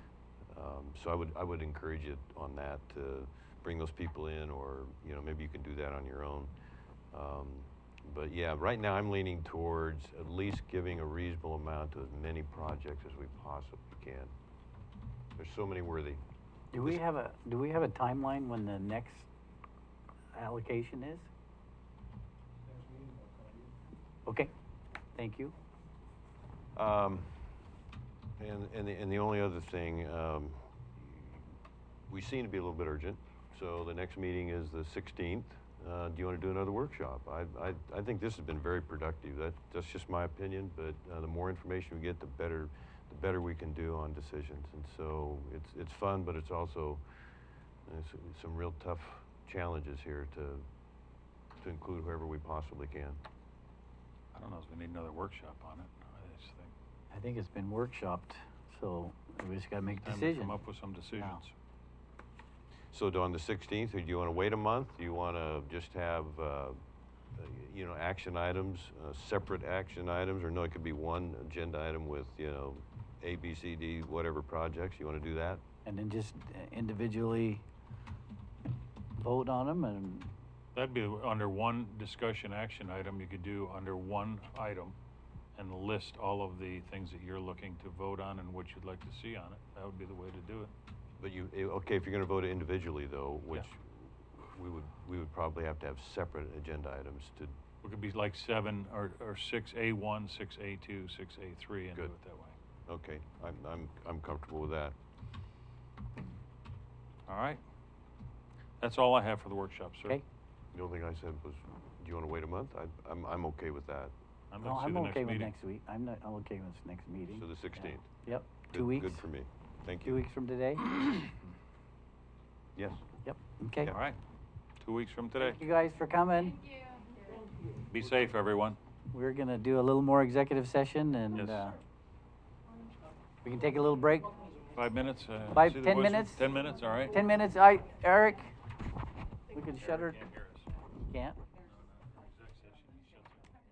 Um, so I would, I would encourage you on that to bring those people in, or, you know, maybe you can do that on your own. Um, but yeah, right now I'm leaning towards at least giving a reasonable amount to as many projects as we possibly can. There's so many worthy. Do we have a, do we have a timeline when the next allocation is? Okay, thank you. Um, and, and, the, and the only other thing, um, we seem to be a little bit urgent. So the next meeting is the 16th. Uh, do you want to do another workshop? I, I, I think this has been very productive. That, that's just my opinion, but uh, the more information we get, the better, the better we can do on decisions. And so it's, it's fun, but it's also uh, s- some real tough challenges here to, to include whoever we possibly can. I don't know if we need another workshop on it. I just think. I think it's been workshopped, so we just gotta make a time to decision. Come up with some decisions. So do on the 16th, or do you want to wait a month? Do you want to just have, uh, uh, y- you know, action items, uh, separate action items? Or no, it could be one agenda item with, you know, A, B, C, D, whatever projects. You want to do that? And then just uh, individually vote on them and, That'd be under one discussion action item, you could do under one item and list all of the things that you're looking to vote on and what you'd like to see on it. That would be the way to do it. But you, eh, okay, if you're going to vote individually though, Yeah. which we would, we would probably have to have separate agenda items to, It could be like seven or, or six A one, six A two, six A three and do Good. it that way. okay, I'm, I'm, I'm comfortable with that. All right? That's all I have for the workshop, sir. okay? The only thing I said was, do you want to wait a month? I, I'm, I'm okay with that. I'm No, going to I'm the next okay with meeting. next week. I'm not, I'm okay with next meeting. So the Yeah. 16th. Yep, Good- two weeks, Good for me. Thank you. two weeks from today. Yes. Yep, okay. All right. Two weeks from today. Thank you guys for coming. Be safe, everyone. We're gonna do a little more executive session Yes. and, uh, we can take a little break. Five minutes? uh, Five- see the 10 boys- minutes? Ten minutes, all right? Ten minutes, I, Eric, we can shut her, Can't hear us. can't?